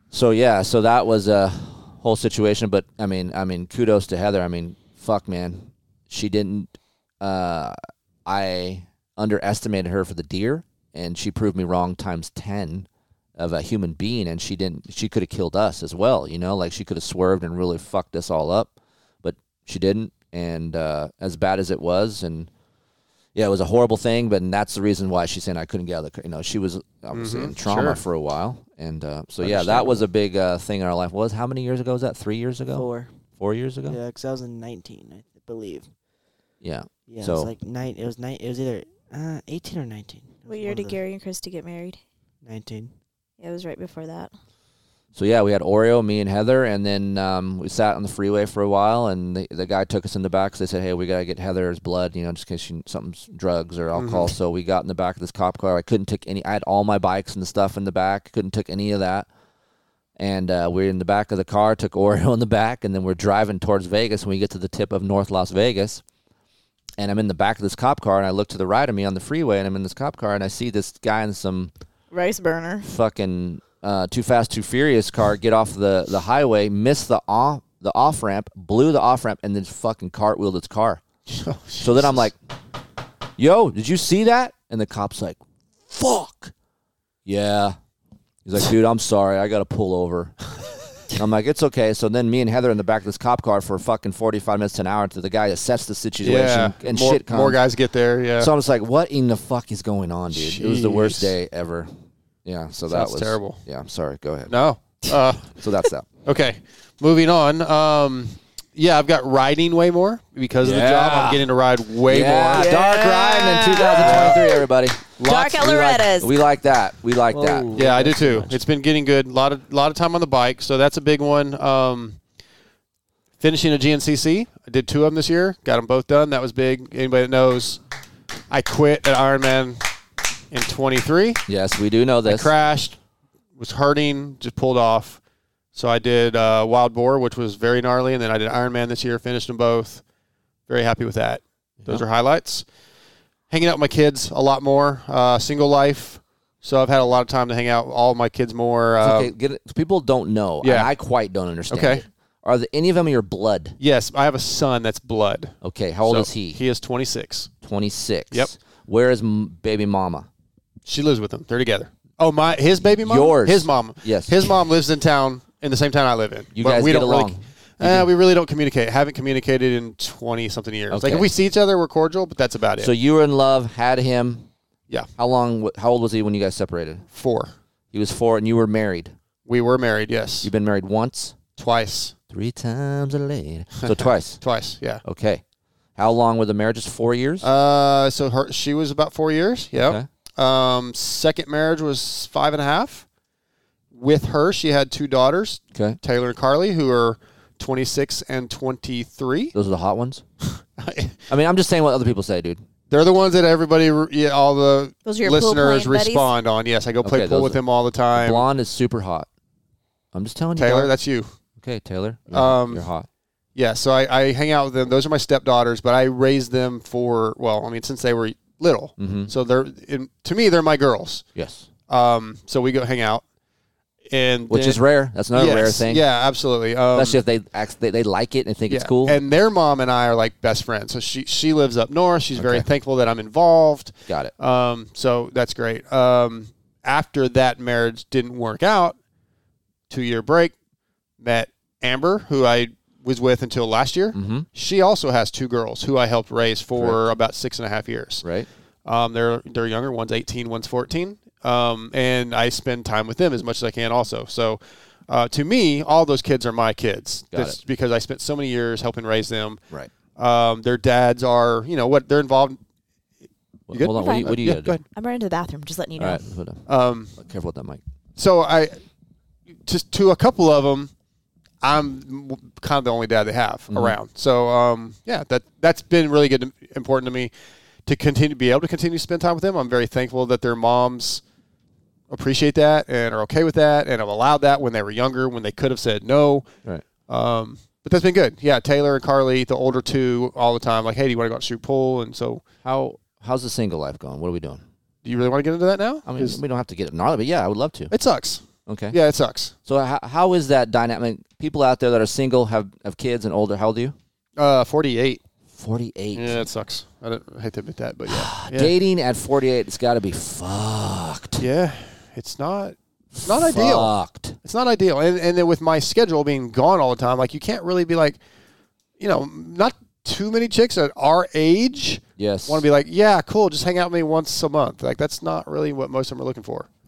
So yeah, so that was a whole situation. But I mean, I mean, kudos to Heather. I mean, fuck, man, she didn't. Uh, I underestimated her for the deer, and she proved me wrong times ten of a human being. And she didn't. She could have killed us as well. You know, like she could have swerved and really fucked us all up, but she didn't. And uh, as bad as it was, and yeah, it was a horrible thing, but and that's the reason why she's saying I couldn't get out of the. car. You know, she was obviously in trauma sure. for a while, and uh, so yeah, that was a big uh, thing in our life. Was how many years ago was that? Three years ago? Four. Four years ago? Yeah, because I was in 19, I believe. Yeah. Yeah, it So- was like nine. It was nine. It was either uh, 18 or 19. It was What one year of did the- Gary and Christy get married? 19. It was right before that. So yeah, we had Oreo, me and Heather, and then um, we sat on the freeway for a while, and the, the guy took us in the back. 'cause they said, "Hey, we gotta get Heather's blood, you know, just in case she, something's drugs or alcohol." So we got in the back of this cop car. I couldn't take any. I had all my bikes and stuff in the back. Couldn't take any of that. And uh, we're in the back of the car. Took Oreo in the back, and then we're driving towards Vegas. When we get to the tip of North Las Vegas, and I'm in the back of this cop car, and I look to the right of me on the freeway, and I'm in this cop car, and I see this guy in some Rice burner. fucking uh, Too Fast Too Furious car get off the, the highway, missed the off the off ramp, blew the off ramp, and then fucking cartwheeled its car. so then I'm like, "Yo, did you see that?" And the cop's like, "Fuck, yeah." He's like, dude, I'm sorry. I got to pull over. And I'm like, it's okay. So then me and Heather in the back of this cop car for fucking 45 minutes to an hour until the guy assessed the situation Yeah, and more, shit comes. more guys get there. Yeah, So I'm just like, what in the fuck is going on, dude? It was the worst Jeez. day ever. Yeah. So that Sounds was terrible. Yeah. I'm sorry. Go ahead. no. Uh, So that's that. okay, moving on. Um, yeah, I've got riding way more because of the job. Yeah. I'm getting to ride way yeah, more. Dark Ryan in 2023, everybody. Dark Lots- Elaretta's. We like that. We like that. Whoa. Yeah, I do too. It's been getting good. A lot of lot of time on the bike, so that's a big one. Um, finishing a GNCC, I did two of them this year. Got them both done. That was big. Anybody that knows, I quit at Ironman in 23. Yes, we do know I this. crashed, was hurting, just pulled off. So I did uh, Wild Boar, which was very gnarly, and then I did Ironman this year. Finished them both. Very happy with that. Those are highlights. Hanging out with my kids a lot more. Uh, single life. So I've had a lot of time to hang out with all my kids more. Uh, okay, get it. people don't know. and yeah. I quite don't understand. Okay. it. Are the, any of them your blood? Yes, I have a son that's blood. Okay. How old So is he? He is 26. 26. Yep. Where is m- baby mama? She lives with him. They're together. Oh my, his baby mom. Yours. His mom. Yes. His mom lives in town in the same town I live in. You guys get along. Really, Eh, we really don't communicate. Haven't communicated in 20 something years. Like Okay. if we see each other, we're cordial, but that's about it. So you were in love, had him. yeah, How long? w- How old was he when you guys separated? four. He was four, and you were married. We were married. Yes, You've been married once, twice. three times a lady. So twice. Twice. Yeah. Okay. How long were the marriages? Four years. Uh, so her she was about four years. Yeah. Okay. Um, second marriage was five and a half. With her, she had two daughters, okay. Taylor and Carly, who are 26 and 23. Those are the hot ones. I mean, I'm just saying what other people say, dude. They're the ones that everybody, yeah, all the Those are your pool listeners playing buddies? respond on. Yes, I go play Okay, pool those with are- them all the time. Blonde is super hot. I'm just telling you. Taylor, dog. that's you. okay, Taylor. You're, Um, you're hot. Yeah, so I, I hang out with them. Those are my stepdaughters, but I raised them for well, I mean, since they were little. Mm-hmm. So they're in, to me, they're my girls. Yes, Um, so we go hang out, and which then- is rare. That's another rare Yes, thing. Yeah, absolutely. Um, especially if they act, they, they like it and think it's Yeah. cool. And their mom and I are like best friends. So she she lives up north. She's very Okay. thankful that I'm involved. Got it. Um, so that's great. Um, after that marriage didn't work out, two year break, met Amber, who I was with until last year. Mm-hmm. She also has two girls who I helped raise for about six and a half years. right. Um, they're they're younger. One's 18, one's 14. Um, and I spend time with them as much as I can, also. So, uh, to me, all those kids are my kids. Got That's because I spent so many years helping raise them. Right. Um, their dads are, you know, what they're involved. Hold good? on. What do you, what do you Yeah, gotta go ahead. I'm running to the bathroom. Just letting you do? know. All right. Hold on. Um, Careful with that mic. so I just to a couple of them, I'm kind of the only dad they have Mm-hmm. around. So um, yeah, that that's been really good, important to me to continue be able to continue to spend time with them. I'm very thankful that their moms appreciate that and are okay with that and have allowed that when they were younger when they could have said no. Right. Um, but that's been good. Yeah, Taylor and Carly, the older two, all the time. Like, hey, do you want to go out and shoot pool? And so, How how's the single life going? What are we doing? do you really want to get into that now? I mean, 'Cause we don't have to get it gnarly, but yeah, I would love to. it sucks. Okay. Yeah, it sucks. So how, how is that dynamic? People out there that are single have have kids and older. How old are you? Uh, forty-eight. Forty eight. Yeah, it sucks. I, don't, I hate to admit that, but yeah, yeah, Ah, Dating at forty eight, it's got to be fucked. Yeah, it's not it's not ideal. Fucked. It's not ideal, and and then with my schedule being gone all the time, like you can't really be like, you know, not too many chicks at our age Yes. want to be like, yeah, cool, just hang out with me once a month. Like that's not really what most of them are looking for,